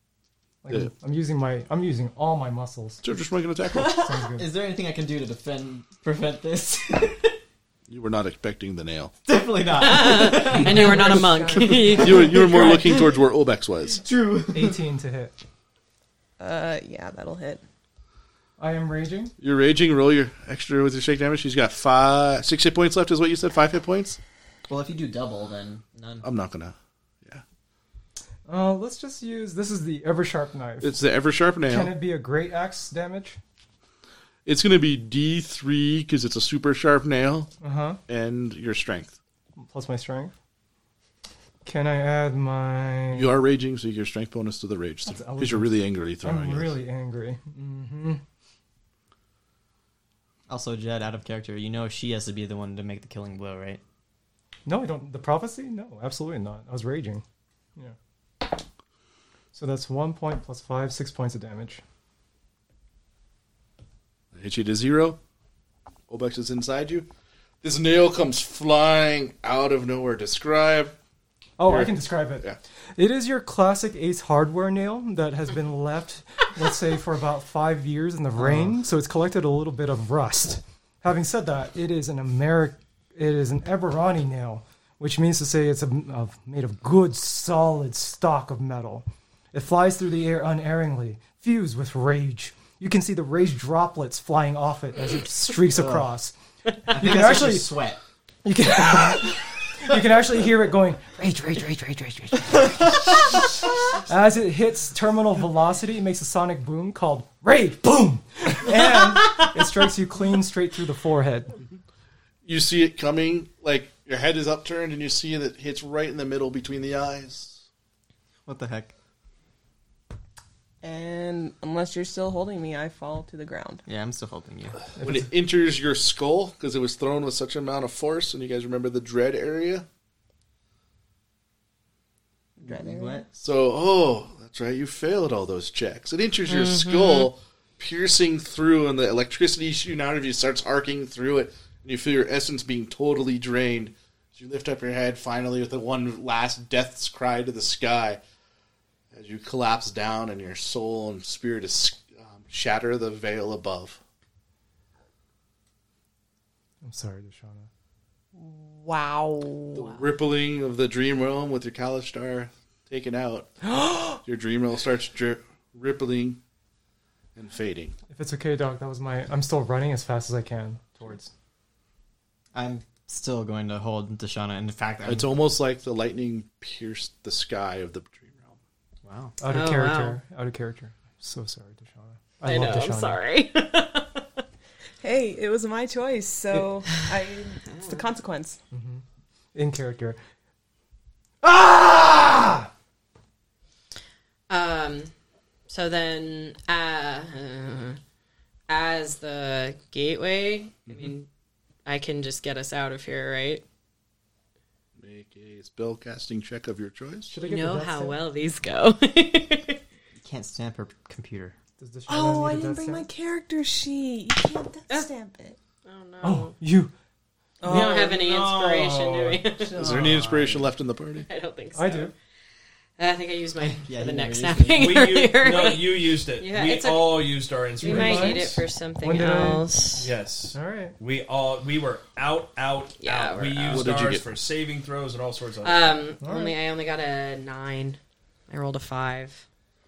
Like, Yeah. I'm, I'm using my I'm using all my muscles. Sure, just make an attack roll. Sounds good. Is there anything I can do to defend prevent this? you were not expecting the nail. Definitely not. And you were not a monk. You were, you were more looking towards where Olbex was. True. 18 to hit. Uh, yeah, that'll hit. I am raging. You're raging. Roll your extra with your shake damage. She's got five, six hit points left. Is what you said? Five hit points? Well, if you do double, then none. I'm not gonna. Uh, let's just use this is the ever sharp knife. It's the ever sharp Can nail. it be a great axe damage? It's gonna be D three because it's a super sharp nail Uh huh. and your strength. Plus my strength. Can I add my? You are raging, so you get your strength bonus to the rage because you're really angrily throwing. I'm it. really angry. Also, Jed, out of character, you know she has to be the one to make the killing blow, right? No, I don't. The prophecy? No, absolutely not. I was raging. Yeah. So that's one point plus five, six points of damage. hit you to zero. Obex is inside you. This nail comes flying out of nowhere. Describe. Oh, I Here. can describe it. Yeah. It is your classic Ace Hardware nail that has been left, let's say, for about five years in the rain, so it's collected a little bit of rust. Having said that, it is an American, it is an Eberani nail, which means to say it's a, of, made of good, solid stock of metal. It flies through the air unerringly, fused with rage. You can see the rage droplets flying off it as it streaks across. I think can that's actually- actually sweat. You can, you can actually hear it going Rage, rage, rage, rage, rage, rage. As it hits terminal velocity, it makes a sonic boom called Rage Boom! And it strikes you clean straight through the forehead. You see it coming. Like your head is upturned, and you see that it hits right in the middle between the eyes. What the heck? And unless you're still holding me, I fall to the ground. Yeah, I'm still holding you. When it enters your skull, because it was thrown with such amount of force, and you guys remember the dread area. Dread area. What? So, oh, that's right. You failed all those checks. It enters your skull, piercing through, and the electricity shooting out of you starts arcing through it, and you feel your essence being totally drained. As you lift up your head, finally, with the one last death's cry to the sky, as you collapse down, and your soul and spirit is, um, shatter the veil above. I'm sorry, Deshauna. Wow. The rippling of the dream realm with your Kalash star taken out, your dream realm starts dri- rippling and fading. If it's okay, Doc, that was my. I'm still running as fast as I can towards. I'm still going to hold Dashana. In fact, I'm, It's almost like the lightning pierced the sky of the dream realm. wow. Out of Oh, character. Out of character. I'm so sorry, Deshauna. I know, I'm Deshauna. sorry. Hey, it was my choice, so I, it's the consequence. In character. Um, so then, uh, as the gateway, I mean, I can just get us out of here, right? Make a spell casting check of your choice. Should I You get know the death how save? well these go. You can't stamp her computer. Does Deshauna need Oh, I a didn't death bring save? my character sheet. You can't death stamp it. oh no, Oh, you. Oh, we don't have any inspiration, do we? Is there any inspiration left in the party? I don't think so. I do. I think I used mine Yeah, for the you neck already used snapping We used, earlier. no, you used it. Yeah, we it's a- all used our we inspiration. might need Nice. it for something When did I- else. Yes. All right. We all we were out, out, Yeah, out. we're We used out. What did you ours get? Uh, for saving throws and all sorts of. Um, right. only I only got a nine. I rolled a five.